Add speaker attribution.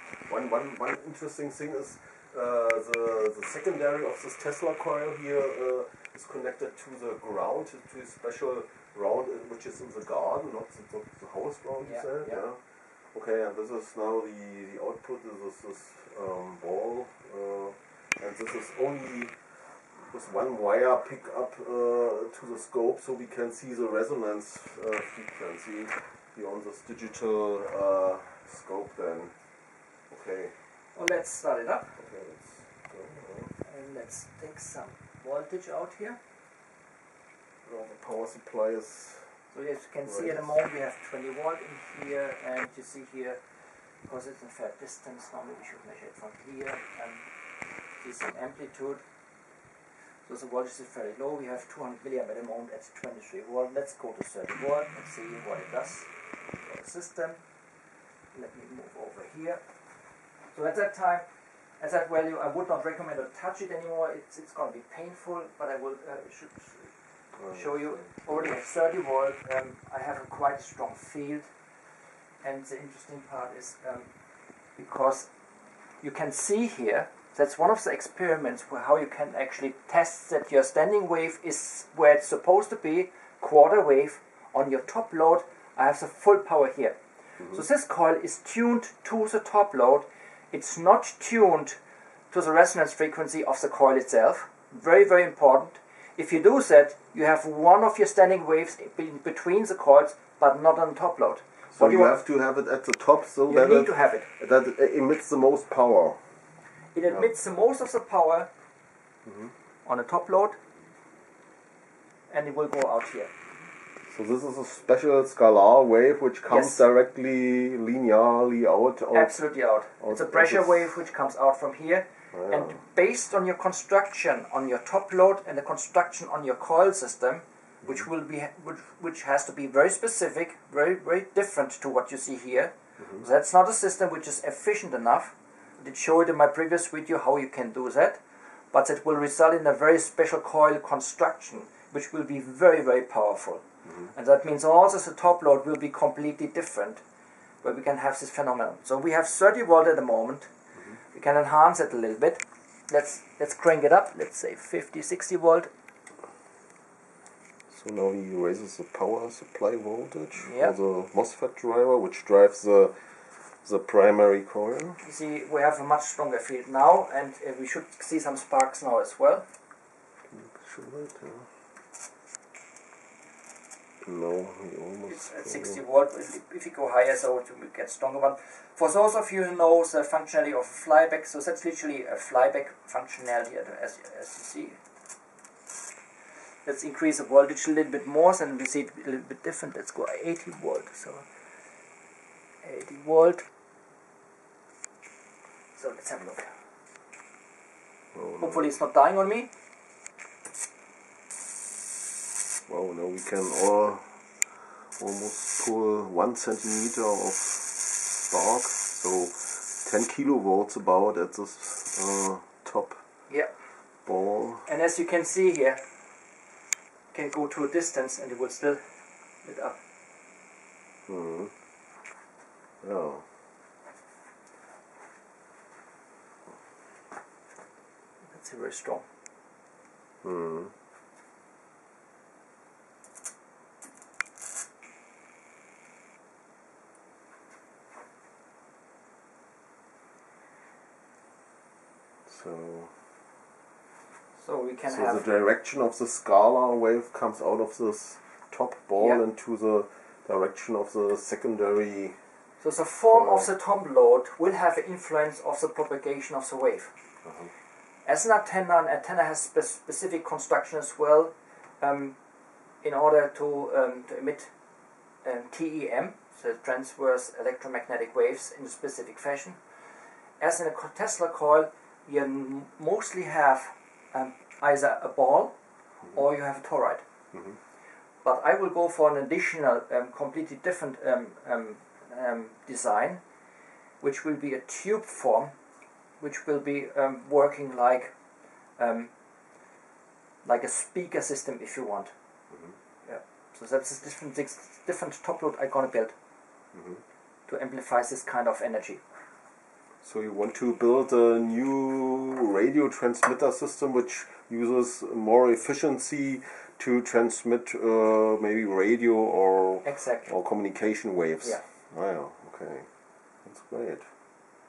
Speaker 1: One, one, one interesting thing is uh, the, the secondary of this Tesla coil here uh, is connected to the ground, to a special ground uh, which is in the garden, not the, not the house ground, you
Speaker 2: Yeah,
Speaker 1: said?
Speaker 2: yeah.
Speaker 1: Okay, and this is now the, the output, this is this um, ball, uh, and this is only with one wire pick up uh, to the scope so we can see the resonance uh, frequency on this digital uh, scope then. Okay.
Speaker 2: well, let's start it up,
Speaker 1: Okay, let's go.
Speaker 2: and let's take some voltage out here.
Speaker 1: now the power supply is.
Speaker 2: So as you can see at the moment we have 20 volt in here, and you see here, because it's a fair distance, normally we should measure it from here, and see some amplitude. So the voltage is very low, we have 200 milliamp at the moment at 23 volt. Let's go to 30 volt and see what it does for the system. Let me move over here. So at that time, at that value, I would not recommend to touch it anymore. It's, it's going to be painful, but I will uh, should show you already at 30 volt um, I have a quite strong field and the interesting part is um, because you can see here that's one of the experiments where how you can actually test that your standing wave is where it's supposed to be quarter wave on your top load I have the full power here mm-hmm. so this coil is tuned to the top load it's not tuned to the resonance frequency of the coil itself very very important if you do that, you have one of your standing waves in between the coils, but not on top load.
Speaker 1: So you
Speaker 2: want-
Speaker 1: have to have it at the top so
Speaker 2: you
Speaker 1: that
Speaker 2: need
Speaker 1: it,
Speaker 2: to have it.
Speaker 1: that it emits the most power.
Speaker 2: It emits the most of the power mm-hmm. on the top load, and it will go out here.
Speaker 1: So this is a special scalar wave which comes
Speaker 2: Yes.
Speaker 1: directly linearly out. out
Speaker 2: Absolutely out.
Speaker 1: Oh,
Speaker 2: It's a pressure wave which comes out from here, oh,
Speaker 1: Yeah.
Speaker 2: and based on your construction on your top load and the construction on your coil system, which mm-hmm. will be which, which has to be very specific, very very different to what you see here. Mm-hmm. That's not a system which is efficient enough. I did show it in my previous video how you can do that, but it will result in a very special coil construction, which will be very very powerful. Mm-hmm. And that means also the top load will be completely different, where we can have this phenomenon. So we have 30 volt at the moment. Mm-hmm. We can enhance it a little bit. Let's let's crank it up. Let's say 50, 60 volt.
Speaker 1: So now he raises the power supply voltage
Speaker 2: Yeah.
Speaker 1: for the MOSFET driver, which drives the the primary coil.
Speaker 2: You see, we have a much stronger field now, and uh, we should see some sparks now as well.
Speaker 1: No, almost.
Speaker 2: It's at 60 volt. If if you go higher, so it will get stronger. But for those of you who know the functionality of flyback, so that's literally a flyback functionality as, as you see. Let's increase the voltage a little bit more, and we see it a little bit different. Let's go 80 volt. So 80 volt. So let's have a look.
Speaker 1: Oh, no.
Speaker 2: Hopefully it's not dying on me.
Speaker 1: Wow, now we can all almost pull one centimeter of spark, so 10 kilovolts about at this uh, top
Speaker 2: Yeah.
Speaker 1: ball.
Speaker 2: And as you can see here, can go to a distance and it will still lit up.
Speaker 1: Hmm. Yeah.
Speaker 2: Very strong.
Speaker 1: Hmm. So,
Speaker 2: So we can
Speaker 1: so
Speaker 2: have
Speaker 1: the direction of the scalar wave comes out of this top ball
Speaker 2: Yeah.
Speaker 1: into the direction of the secondary.
Speaker 2: so the form of the top load will have an influence of the propagation of the wave.
Speaker 1: Uh-huh.
Speaker 2: As an antenna, an antenna has spe- specific construction as well um, in order to, um, to emit um, TEM, so transverse electromagnetic waves in a specific fashion. As in a Tesla coil, you mostly have um, either a ball or you have a toroid.
Speaker 1: Mhm.
Speaker 2: But I will go for an additional, um, completely different um, um, um, design, which will be a tube form, which will be um, working like um, like a speaker system, if you want.
Speaker 1: Mhm.
Speaker 2: Yeah. So that's a different things- different top load I'm gonna build
Speaker 1: Mhm.
Speaker 2: to amplify this kind of energy.
Speaker 1: So you want to build a new radio transmitter system which uses more efficiency to transmit uh, maybe radio or
Speaker 2: Exactly.
Speaker 1: or communication waves.
Speaker 2: Yeah.
Speaker 1: Wow. Okay, that's great.